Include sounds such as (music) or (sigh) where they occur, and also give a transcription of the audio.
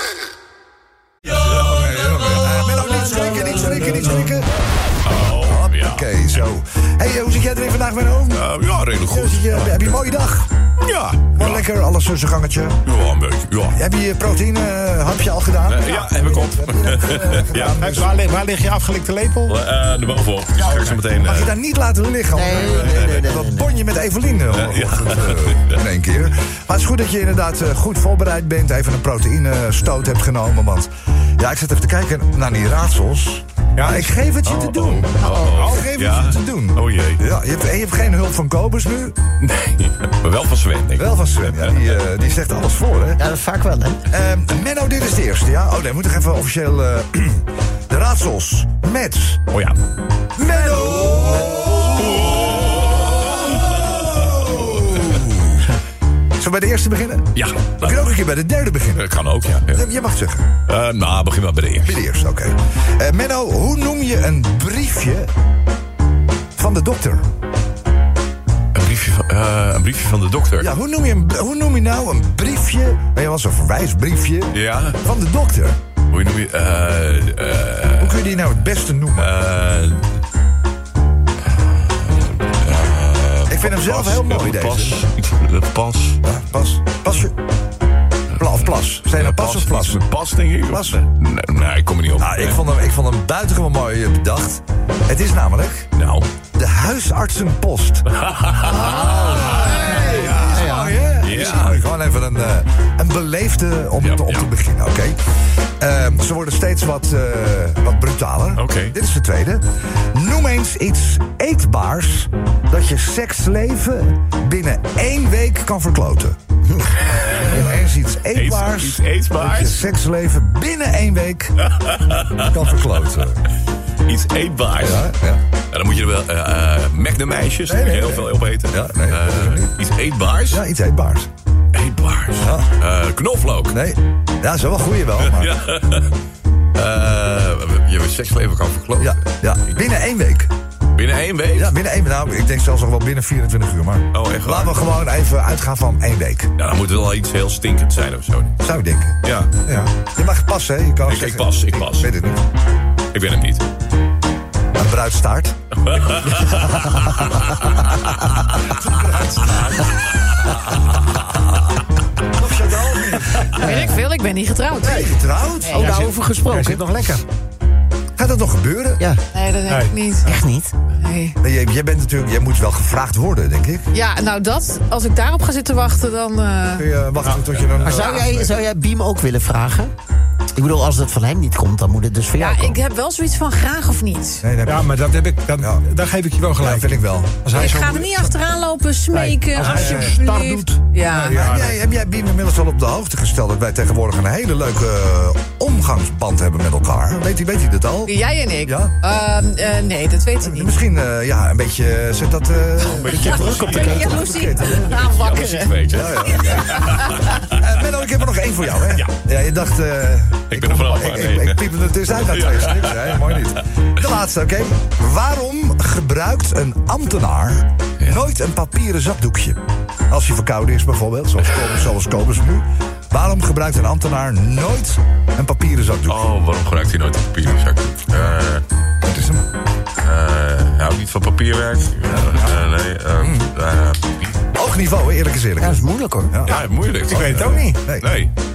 Eh, Menno, niet schrikken, niet schrikken, niet schrikken. Oh, ja. Oké, zo. Hey, eh, hoe zit jij erin vandaag, Menno? Eh, ja, redelijk Hoe goed. zit je- Heb je een mooie dag? Ja. Maar Ja, lekker, alles tussen gangetje. ja, een beetje. Ja. Heb je je proteïne eh, hapje al gedaan? Eh, (laughs) ja, heb ik op. Heb je dat, eh, gedaan? Ja. Dus Waar, li- waar ligt je afgelikte lepel? Eh, de bovenop. Dus ga ik zo meteen. Mag je eh, daar niet laten liggen? want Nee, dan, nee, eh, nee, nee, nee, Dat nee. bon je met Evelien eh, vanochtend, eh, in één keer. Maar het is goed dat je inderdaad eh, goed voorbereid bent. Even een proteïne-stoot hebt genomen. Want ja, ik zit even te kijken naar die raadsels. Ja, ik geef het je te doen. Ik oh, geef Oh, Ja. het je te doen. Oh jee. (laughs) Ja, je hebt, en je hebt geen hulp van Kobus nu. Nee, maar wel van Sven, denk ik. Wel van Sven, ja, die, eh, die zegt alles voor, hè? Ja, vaak wel, hè? Ehm, Menno, dit is de eerste, ja? Oh nee, we moeten toch even officieel... eh, (clears throat) de raadsels met... Oh ja. Menno! Zullen we bij de eerste beginnen? Ja. We Nou, kunnen ook een keer bij de derde beginnen. eh, kan ook, ja. ja. Je mag het zeggen. Eh, nou, begin maar bij de Bij eerste. de eerste, oké. Eh, Menno, hoe noem je een briefje van de dokter? Een briefje van, eh, een briefje van de dokter. Ja, hoe noem je, een, hoe noem je nou een briefje... Weet je wel, zo'n verwijsbriefje Ja. van de dokter? Hoe noem je... eh, eh, Hoe kun je die nou het beste noemen? eh, Ik vind hem zelf heel mooi, eh, deze. Pas. Eh, Pas. Ja, pas. Pasje. Pla, of plas. Zijn er pas of plas? Iets met Pas, denk ik. Pas. Nee, nee, ik kom er niet op. Nou, ik vond, hem, ik vond hem buitengewoon mooi eh, bedacht. Het is namelijk Nou. de huisartsenpost. Oh, ja, ja. Mooi, hè? Die is Ja. mooi. Gewoon even een, eh, een beleefde om, Ja, te, om ja. te beginnen, oké? Ehm, ze worden steeds wat, eh, wat brutaler. Oké. Dit is de tweede. Noem eens iets eetbaars dat je seksleven binnen één week kan verkloten. Hm. Noem eens iets eetbaars, iets eetbaars? dat je seksleven binnen één week kan verkloten. Iets eetbaars. Ja, Ja. ja. dan moet je er wel... eh eh Magnum meisjes. Nee, nee, heel nee. veel opeten. Ja, nee, Eh, dat is ook niet. iets eetbaars. ja, iets eetbaars. Eetbaars. Eh, knoflook. Nee, ja, is wel een goeie wel, maar... Ja. Eh, je seksleven kan verkloten. Ja, ja, binnen één week. Binnen één week? Ja, binnen één Nou, ik denk zelfs nog wel binnen 24 uur, maar... Oh, echt waar? Laten we gewoon even uitgaan van één week. Ja, dan moet het wel iets heel stinkend zijn of zo. Zou ik denken. Ja, Ja. Je mag passen, hè? Je kan ook Ik- ik zeggen- pas, ik pas. weet het niet. ik ben hem niet. Een bruidstaart. Of zo wel of niet? Weet ik veel, ik ben niet getrouwd. Ben je getrouwd? nou, Oh, daarover Hij gesproken. zit nog lekker. Gaat dat nog gebeuren? Ja, Nee, dat denk Nee. ik niet. echt niet. Nee. Jij, jij bent natuurlijk, jij moet wel gevraagd worden, denk ik. Ja, nou dat, als ik daarop ga zitten wachten, dan... eh, Kun je wachten tot je dan... Maar zou jij, zou jij Beam ook willen vragen? Ik bedoel, als het van hem niet komt, dan moet het dus van jou Ja, ik komen. heb wel zoiets van graag of niet. Nee, nee, Ja, maar dat heb ik, dan, Ja. daar geef ik je wel ja, gelijk. vind ik wel. Als hij Ik zo ga er niet achteraan lopen, smeken, als hij zo'n alsjeblieft. start doet. Ja. Heb jij, heb jij Biem inmiddels al op de hoogte gesteld dat wij tegenwoordig een hele leuke eh, omgangsband hebben met elkaar? Weet hij, weet hij dat al? Jij en ik? Ja. Ehm, eh, nee, dat weet ik niet. Misschien eh, ja, een beetje. eh, Zet dat. eh Beetje druk op de Ja, Lucie, Nou, aanwakkeren. weet je. eh, Menno, ik heb er nog één voor jou, hè? Ja. je dacht. eh, Ik ben er vanaf. ik, maar ik, nee. ik piep het dus uit naar twee slips, hè? Mooi niet. De laatste, oké. Waarom gebruikt een ambtenaar nooit een papieren zakdoekje? Als hij verkouden is, (laughs) bijvoorbeeld, zoals Kobus, zoals Kobus nu. Waarom gebruikt een ambtenaar nooit een papieren zakdoek? Oh, waarom gebruikt hij nooit een papieren zak? Eh, Dat is hem. eh, hij houdt niet van papierwerk. Eh, eh, nee, eh, Hmm. eh, Hoogniveau, hè, eerlijk is eerlijk. Ja, dat is moeilijk hoor. ja, moeilijk. Ik weet het ook niet. Nee. Nee.